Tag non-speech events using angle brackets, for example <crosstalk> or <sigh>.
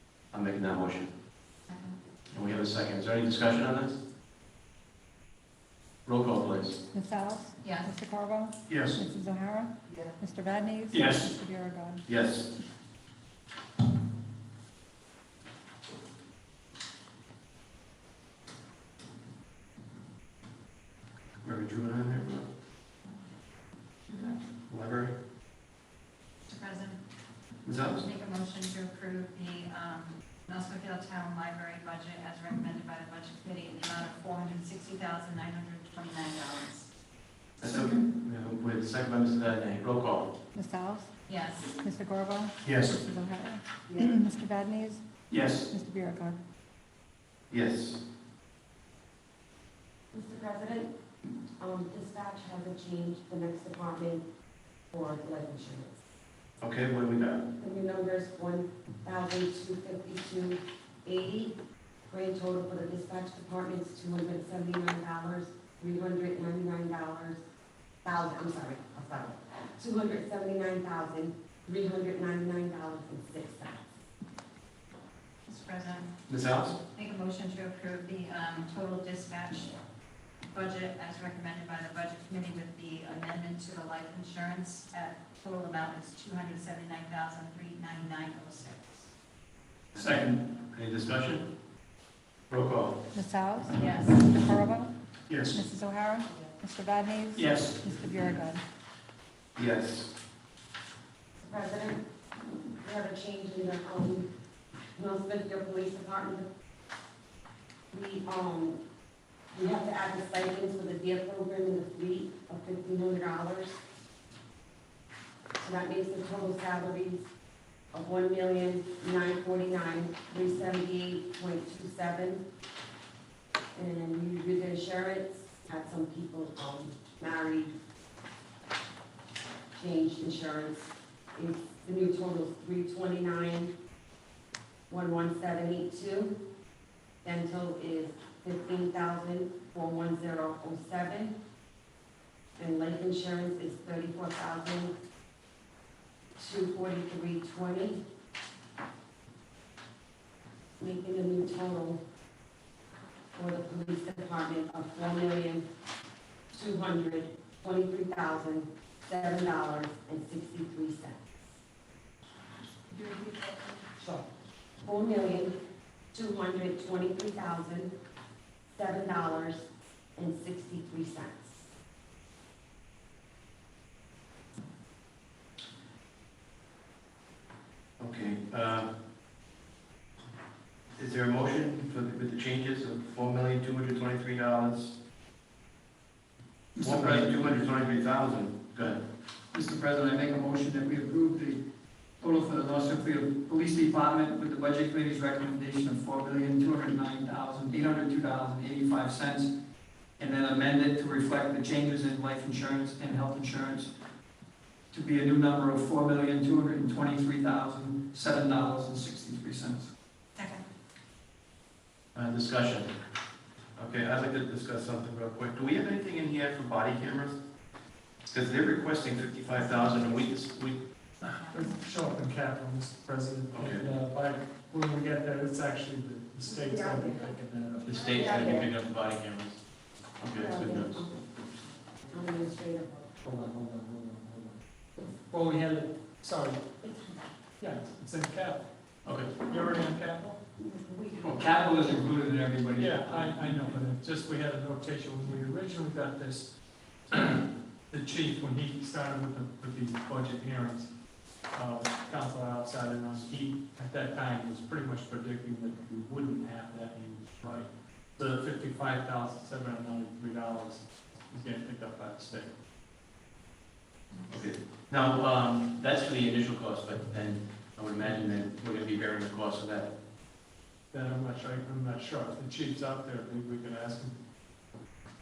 I'm making that motion. And we have a second. Is there any discussion on this? Roll call, please. Ms. Alves? Yes. Mr. Carvo? Yes. Mrs. O'Hara? Yes. Mr. Vadnez, Yes. Mr. Biragad. Yes. Where we drew it on there? Library? Mr. President, Ms. I'll Alves? make a motion to approve the um, Nelsonville Town Library budget as recommended by the Budget Committee in the amount of $460,929. I said, we have a uh, second by Mrs. Vadeney, roll call. Ms. Alves? Yes. Mr. Carvo? Yes. Mrs. O'Hara? <clears throat> Mr. Vadnez, Yes. Mr. Biragad. Yes. Mr. President, um, dispatch hasn't changed the next department for life insurance. Okay, what do we got? The new number is one thousand two fifty-two eighty. Grand total for the dispatch department is two hundred seventy-nine dollars, three hundred ninety-nine dollars, thousand, I'm sorry, I'm sorry. Two hundred seventy-nine thousand, three hundred ninety-nine dollars and six cents. Mr. President, Ms. Alves? make a motion to approve the um, total dispatch budget as recommended by the Budget Committee with the amendment to the life insurance at total amount is $279,399.06. Second. Any discussion? Roll call. Ms. Alves? Yes. Mr. Carvo? Yes. Mrs. O'Hara? Mr. Vadnez, Yes. Mr. Biragad. Yes. Mr. President, we have a change in the, um, Northfield Police Department. We, um, we have to add the stipends for the vehicle program in the fleet of fifteen hundred dollars. So that makes the total salaries of one million, nine forty-nine, three seventy-eight point two seven. And you do the insurance, had some people, um, married, changed insurance. It's, the new total is three twenty-nine, one one seven eight two. Dental is fifteen thousand, four one zero oh seven. And life insurance is thirty-four thousand, two forty-three twenty. Making a new total for the police department of four million, two hundred, twenty-three thousand, seven dollars and sixty-three cents. So, four million, two hundred twenty-three thousand, seven dollars and sixty-three cents. Okay, uh, is there a motion for, with the changes of four million, two hundred twenty-three dollars? Four million, two hundred twenty-three thousand, go ahead. Mr. President, I make a motion that we approve the total for the North Smithfield Police Department with the Budget Committee's recommendation of four million, two hundred nine thousand, eight hundred two dollars and eighty-five cents, and then amend it to reflect the changes in life insurance and health insurance to be a new number of four million, two hundred and twenty-three thousand, seven dollars and sixty-three cents. Second. Uh, discussion. Okay, I'd like to discuss something real quick. Do we have anything in here for body cameras? Because they're requesting fifty-five thousand and we, just- we, It'll Show up in capital, Mr. President, Okay. and, uh, by, when we get there, it's actually the- the state's gonna be picking that up. the state's gonna be picking up the body cameras. Okay, that's good news. Administrative. Hold on, hold on, hold on, hold on. Well, we had it, sorry, yeah, it's in capital, Okay. you already in capital? Well, capital is included in everybody. Yeah, I, I know, but it just, we had a notation when we originally got this, the chief, when he started with the, with the budget hearings, uh, council outside and us, he, at that time, was pretty much predicting that we wouldn't have that, he was right. The fifty-five thousand, seven hundred ninety-three dollars is getting picked up by the state. Okay. Now, um, that's for the initial cost, but then I would imagine that we're gonna be bearing the cost of that. Then I'm not sure, I'm not sure, if the chief's out there, maybe we can ask him.